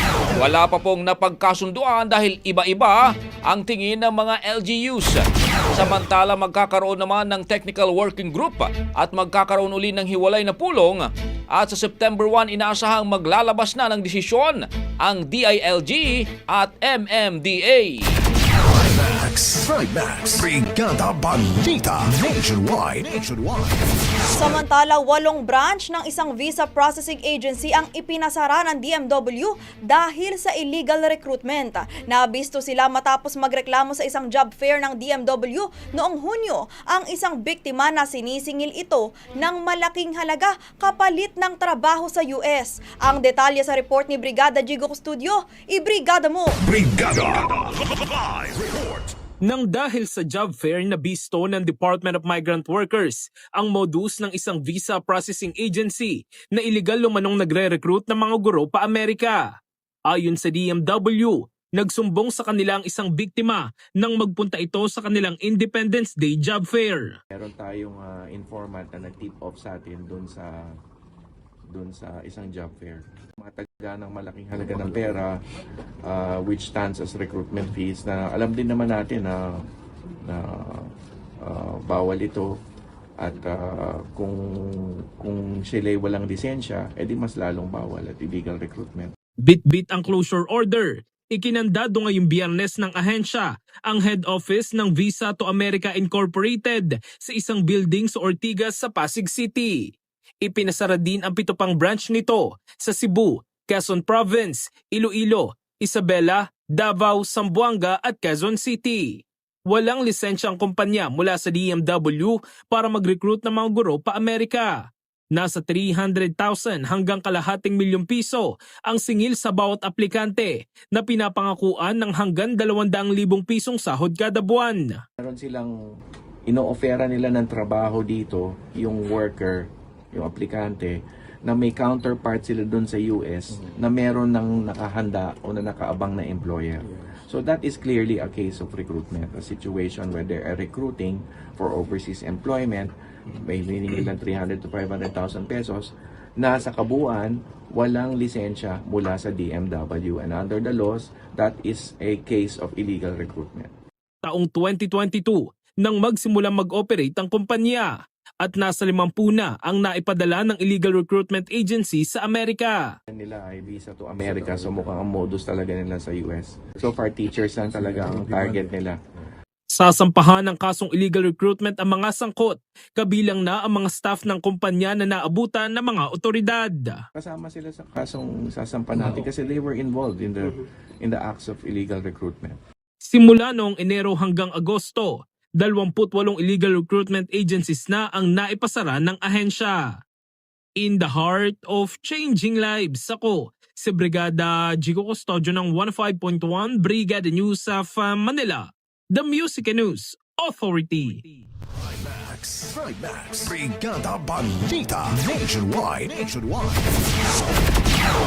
Wala pa pong napagkasunduan dahil iba-iba ang tingin ng mga LGUs. Samantala magkakaroon naman ng technical working group at magkakaroon uli ng hiwalay na pulong at sa September 1 inaasahang maglalabas na ng desisyon ang DILG at MMDA. Trimax. Trimax. Brigada Balita. Nationwide. Nationwide. Samantala, walong branch ng isang visa processing agency ang ipinasara ng DMW dahil sa illegal recruitment. Nabisto sila matapos magreklamo sa isang job fair ng DMW noong Hunyo ang isang biktima na sinisingil ito ng malaking halaga kapalit ng trabaho sa US. Ang detalye sa report ni Brigada Jigo Studio, ibrigada mo! Brigada. Live report. Nang dahil sa job fair na bisto ng Department of Migrant Workers ang modus ng isang visa processing agency na iligal lumanong nagre-recruit ng mga guro pa Amerika. Ayon sa DMW, nagsumbong sa kanila ang isang biktima nang magpunta ito sa kanilang Independence Day job fair. Meron tayong ah, informant na nag-tip off sa atin doon sa doon sa isang job fair. Mataga ng malaking halaga ng pera ah, which stands as recruitment fees na alam din naman natin na na ah, bawal ito at ah, kung kung sila walang lisensya, edi mas lalong bawal at illegal recruitment. Bit-bit ang closure order. Ikinandado ngayong biyernes ng ahensya ang head office ng Visa to America Incorporated sa isang building sa Ortigas sa Pasig City. Ipinasara din ang pito pang branch nito sa Cebu, Quezon Province, Iloilo, Isabela, Davao, Zamboanga at Quezon City. Walang lisensyang kumpanya mula sa DMW para mag-recruit ng mga guro pa Amerika. Nasa 300,000 hanggang kalahating milyong piso ang singil sa bawat aplikante na pinapangakuan ng hanggang 200,000 pisong sahod kada buwan. Meron silang ino-offera nila ng trabaho dito, yung worker, yung aplikante, na may counterpart sila doon sa US na meron ng nakahanda o na nakaabang na employer. So that is clearly a case of recruitment, a situation where they are recruiting for overseas employment, may meaning nilang 300 to 500,000 pesos, na sa kabuuan, walang lisensya mula sa DMW. And under the laws, that is a case of illegal recruitment. Taong 2022 nang magsimula mag-operate ang kumpanya at nasa 50 na ang naipadala ng illegal recruitment agency sa Amerika. nila ay visa to America so mukhang ang modus talaga nila sa US. So far teachers lang talaga ang target nila. Sasampahan ng kasong illegal recruitment ang mga sangkot, kabilang na ang mga staff ng kumpanya na naabutan ng mga otoridad. Kasama sila sa kasong sasampa natin kasi they were involved in the in the acts of illegal recruitment. Simula noong Enero hanggang Agosto, 28 illegal recruitment agencies na ang naipasara ng ahensya. In the heart of changing lives, ako si Brigada Jigo Custodio ng 15.1 Brigada News of Manila, the Music News Authority. Max. Max. Brigada Balita Nationwide. Nationwide.